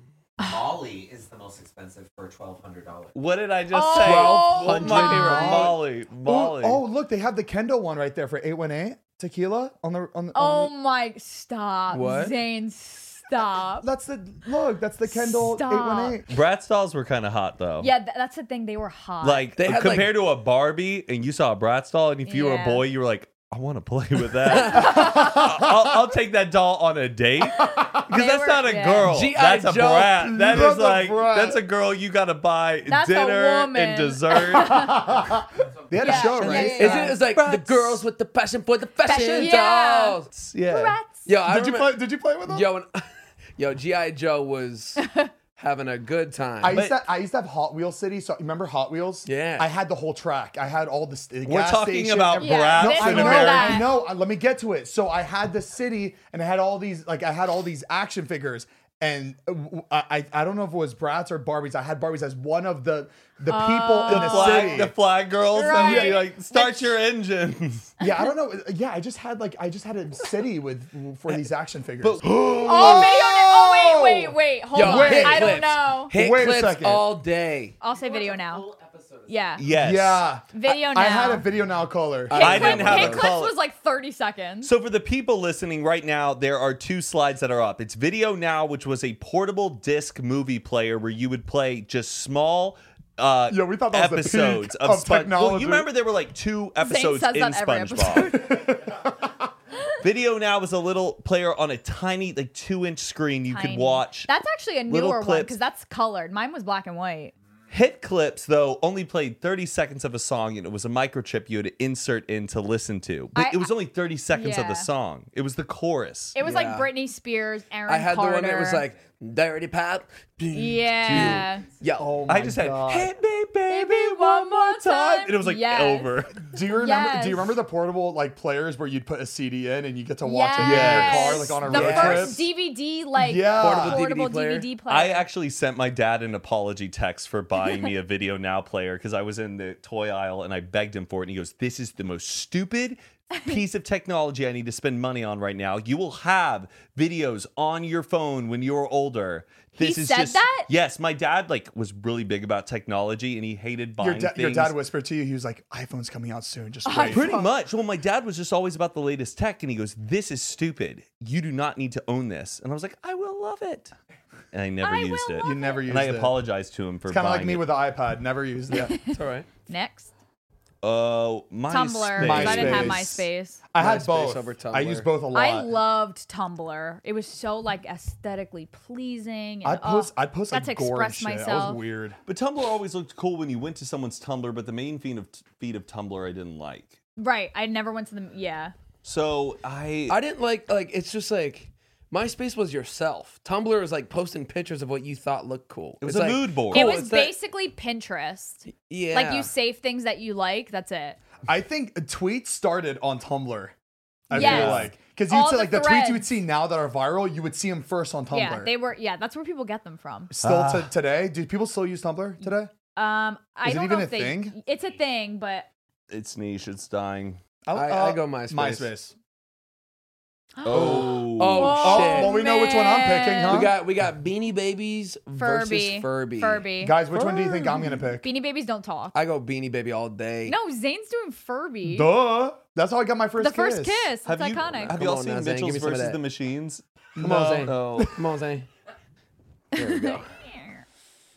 Molly is the most expensive for $1,200. What did I just Oh say? my my favorite God. Molly. Ooh, Molly. Oh, look, they have the Kendall one right there for eight one eight tequila on the on. the- Oh on my! Stop, What? Zane. Stop. the, that's the look. That's the Kendall eight Stop. one eight. Bratz dolls were kind of hot though. yeah, th- that's the thing. They were hot. Like They had, compared to a Barbie, and you saw a Bratz doll, and if you were a Yeah. boy, you were like, I want to play with that. I'll, I'll take that doll on a date because They that's were- not a yeah. girl. G.I. That's a Joe. brat. That is That's a like brat. that's a girl you got to buy That's a dinner and woman. dessert. They had a Yeah, show, yeah, right? yeah, Is yeah. it? It's like the girls with the passion for the fashion Fashion, yeah. dolls. Yeah. Rats. Yo, I Did you remem- play? Did you play with them? Yo, and, yo, GI Joe was having a good time. I used, to, I used to have Hot Wheel City. So remember Hot Wheels? Yeah. I had the whole track. I had all the. St- We're gas talking station, about every- Yeah, Bratz No, this I and know, world American. I know. Uh, Let me get to it. So I had the city, and I had all these, like I had all these action figures, and uh, w- I, I I don't know if it was Bratz or Barbies. I had Barbies as one of the the people Oh. in the, The flag, city. the flag girls, and Right. you'd be like, start your engines. yeah, I don't know. Yeah, I just had like I just had a city with for these action figures. Oh, video now. Oh, wait, wait, wait. Hold yo, on. hit I clips. don't know. Hit Wait a clips second. all day. I'll say video now. Yeah. yes. yeah, Video I, I had now. a video now color. Hit I didn't clip- have hit a clips color. was like 30 seconds. So for the people listening right now, there are two slides that are up. It's Video Now, which was a portable disc movie player where you would play just small uh Yeah, we thought that was the peak episodes of Spon- Well, technology. you remember there were like two Zane episodes says in that every SpongeBob. episode. Video Now was a little player on a tiny, like two inch screen you could Tiny. watch. That's actually a Little newer one clips. because that's colored. Mine was black and white. Hit clips though only played 30 seconds of a song and it was a microchip you had to insert in to listen to. But I- it was only 30 seconds of the yeah. song. It was the chorus. It was Yeah. like Britney Spears, Aaron I had Carter. the one that was like dirty pop. yeah. Yo, Oh my I just God. had hit me baby one more time and it was like Yes. over. Do you remember? Do Yes. you remember the portable like players where you'd put a CD in and you get to watch Yes. it in your car, like on a the road first trip? DVD, like Yeah. Portable portable, DVD player. DVD, player. I actually sent my dad an apology text for buying me a Video Now player because I was in the toy aisle and I begged him for it. And he goes, This is the most stupid piece of technology I need to spend money on right now. You will have videos on your phone when you're older. This is said just that? yes. My dad like was really big about technology and he hated buying Your, da- things. your dad whispered to you, he was like, "iPhone's coming out soon, just Oh, wait." Pretty much. Well, my dad was just always about the latest tech, and he goes, "This is stupid. You do not need to own this." And I was like, "I will love it," and I never I used will it. love You never used and I it. apologized to him for Kind of buying like me it. with the iPad, never used it. it's all right. Next. Oh, my Tumblr. space. 'cause I didn't have MySpace. MySpace. I had MySpace both. over Tumblr. I used both a lot. I loved Tumblr. It was so like aesthetically pleasing. And, I post. oh, I post got like to gore express shit. That was myself. weird. But Tumblr always looked cool when you went to someone's Tumblr, but the main feed of feed of Tumblr I didn't like. Right. I never went to the yeah. So I, I didn't like like it's just like MySpace was yourself. Tumblr was like posting pictures of what you thought looked cool. It was a mood board. It Cool, was basically Pinterest. yeah. Like you save things that you like. That's it. I think tweets started on Tumblr. I feel Yes. like because you'd All see the like the tweets you would threads. see now that are viral, you would see them first on Tumblr. Yeah. They were. Yeah. That's where people get them from. still Ah. to today. Do people still use Tumblr today? Um. I Is it don't even know a if they. thing? It's a thing, but it's niche, it's dying. I- I go MySpace. Oh, MySpace. Oh, Oh, Oh, shit. well, we know which one I'm picking, man. huh? we got we got Beanie Babies Furby. versus Furby. Furby. Guys, which one do you think I'm gonna pick? Beanie Babies don't talk. I go Beanie Baby all day. no, Zane's doing Furby. Duh. That's how I got my first the kiss. first kiss. It's have you iconic. have Come you all on seen now, Zane, Mitchell's give me some of versus that. the Machines? Come on, Zane. No. Come on, Zane. There we go.